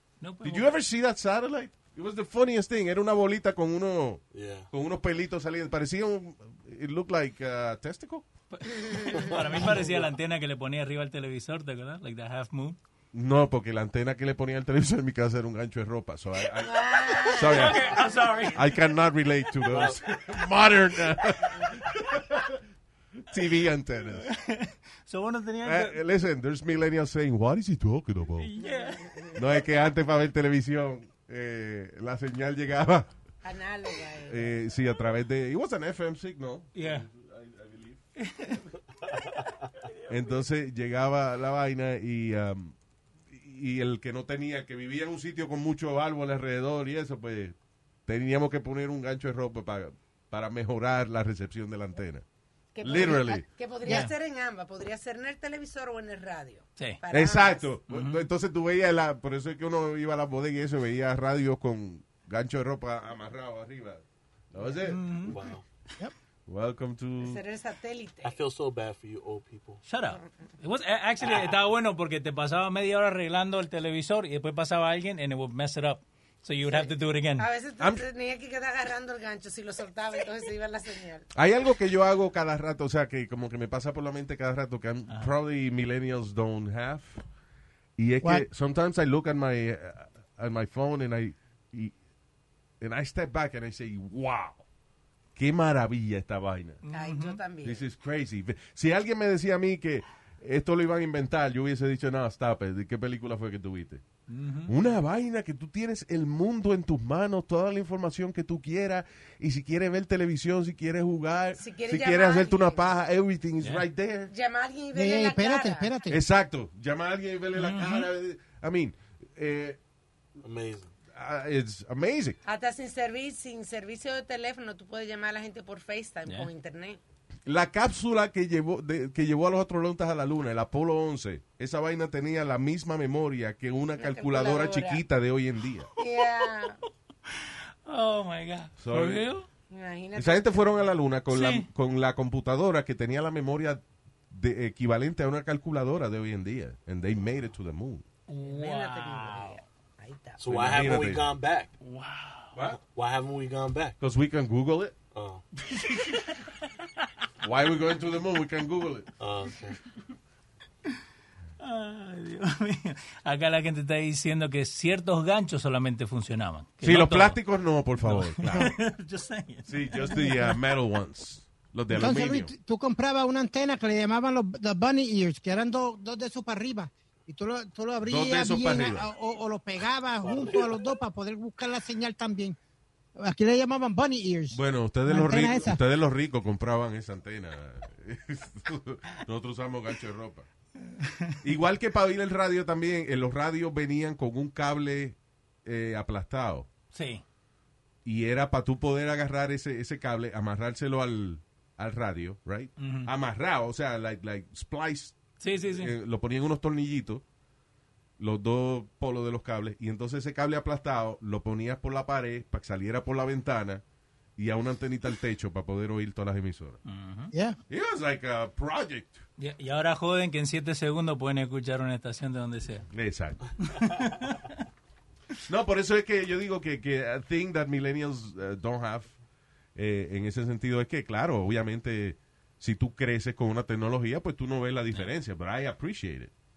No puedo- Did you ever see that satellite? It was the funniest thing. Era una bolita con uno Yeah. con unos pelitos saliendo. Parecía un it looked like a testicle. Para mí parecía la antena que le ponía arriba al televisor, ¿te acuerdas? Like the half moon. No, porque la antena que le ponía al televisor en mi casa era un gancho de ropa. So I, I- sorry, I- I'm sorry. I cannot relate to those modern uh, TV antennas. So uno tenía Eh, que... listen, there's millennials saying, what is he talking about? Yeah. No, es que antes para ver televisión eh, la señal llegaba, Análoga. a él. eh, sí, a través de... It was an FM signal. Yeah. Entonces llegaba la vaina y, um, y el que no tenía, que vivía en un sitio con muchos árboles alrededor y eso, pues teníamos que poner un gancho de ropa para, para mejorar la recepción de la antena. Que Literally. Podría, que podría Yeah. ser en ambas. Podría ser en el televisor o en el radio. Sí. Para Exacto. Pues, Entonces tú veías, la, por eso es que uno iba a la bodega y eso, veía radios con gancho de ropa amarrado arriba. That was it. Wow. Welcome ambas. to... Ser el satélite. I feel so bad for you old people. Shut up. It was, a- actually, estaba bueno porque te pasaba media hora arreglando el televisor y después pasaba alguien and it would mess it up. So you would have to do it again. A veces te I'm- tenía que quedar agarrando el gancho. Si lo soltaba, entonces se iba la señal. Hay algo que yo hago cada rato, o sea, que como que me pasa por la mente cada rato que I'm- probably millennials don't have. Y es What? que sometimes I look at my uh, at my phone and I y- and I step back and I say, "Wow. Qué maravilla esta vaina. Ay, yo también. This is crazy." Si alguien me decía a mí que esto lo iban a inventar, yo hubiese dicho, "No, stop it. ¿De qué película fue que tuviste?" Una vaina que tú tienes el mundo en tus manos, toda la información que tú quieras, y si quieres ver televisión, si quieres jugar, si Si quieres, quieres llamar a hacerte una alguien. paja, everything is right there. Llama a alguien y verle Ey, la Eh, espérate, cara. espérate. Exacto, llama a alguien y verle la cara. I mean, eh, Amazing. ah, it's amazing. Hasta sin, servi- sin servicio de teléfono, tú puedes llamar a la gente por FaceTime Yeah. con internet. La cápsula que llevó, de- que llevó a los astronautas a la Luna, el Apolo 11, esa vaina tenía la misma memoria que una calculadora calculadora. chiquita de hoy en día. Yeah. Oh, my God. ¿For Sorry. real? Imagínate. Esa gente fueron a la luna con, Sí. la, con la computadora que tenía la memoria de- equivalente a una calculadora de hoy en día. And they made it to the moon. Imagínate, mi vida. Ahí está. So why haven't we Imagínate. gone back? What? Why haven't we gone back? Because we can Google it. Oh, Why we going to the moon? We can Google it. oh, okay. Ay, Dios mío. Acá la gente está diciendo que ciertos ganchos solamente funcionaban. Que Sí, no los todos. plásticos no, por favor. Claro. Just saying. Sí, just the uh, metal ones. Los de Entonces, aluminio. Luis, tú- tú comprabas una antena que le llamaban los, los bunny ears, que eran dos dos de esos para arriba. Y tú lo, tú lo abrías esos bien, para arriba. a- o, o lo pegabas junto a los dos para poder buscar la señal también. Aquí le llamaban bunny ears. Bueno, ustedes La los, antena ricos, esa. ustedes los ricos compraban esa antena. Nosotros usamos gancho de ropa. Igual que para oír el radio también, eh, los radios venían con un cable eh, aplastado. Sí. y era para tú poder agarrar ese, ese cable, amarrárselo al, al radio, right? Amarrado, o sea, like, like splice, Sí, sí, sí. eh, lo ponían unos tornillitos, los dos polos de los cables, y entonces ese cable aplastado lo ponías por la pared para que saliera por la ventana y a una antenita al techo para poder oír todas las emisoras. Yeah. It was like a project. Y, y ahora joden que en 7 segundos pueden escuchar una estación de donde sea. Exacto. no, por eso es que yo digo que, que a thing that millennials uh, don't have eh, en ese sentido es que, claro, obviamente, si tú creces con una tecnología, pues tú no ves la diferencia, pero I appreciate it.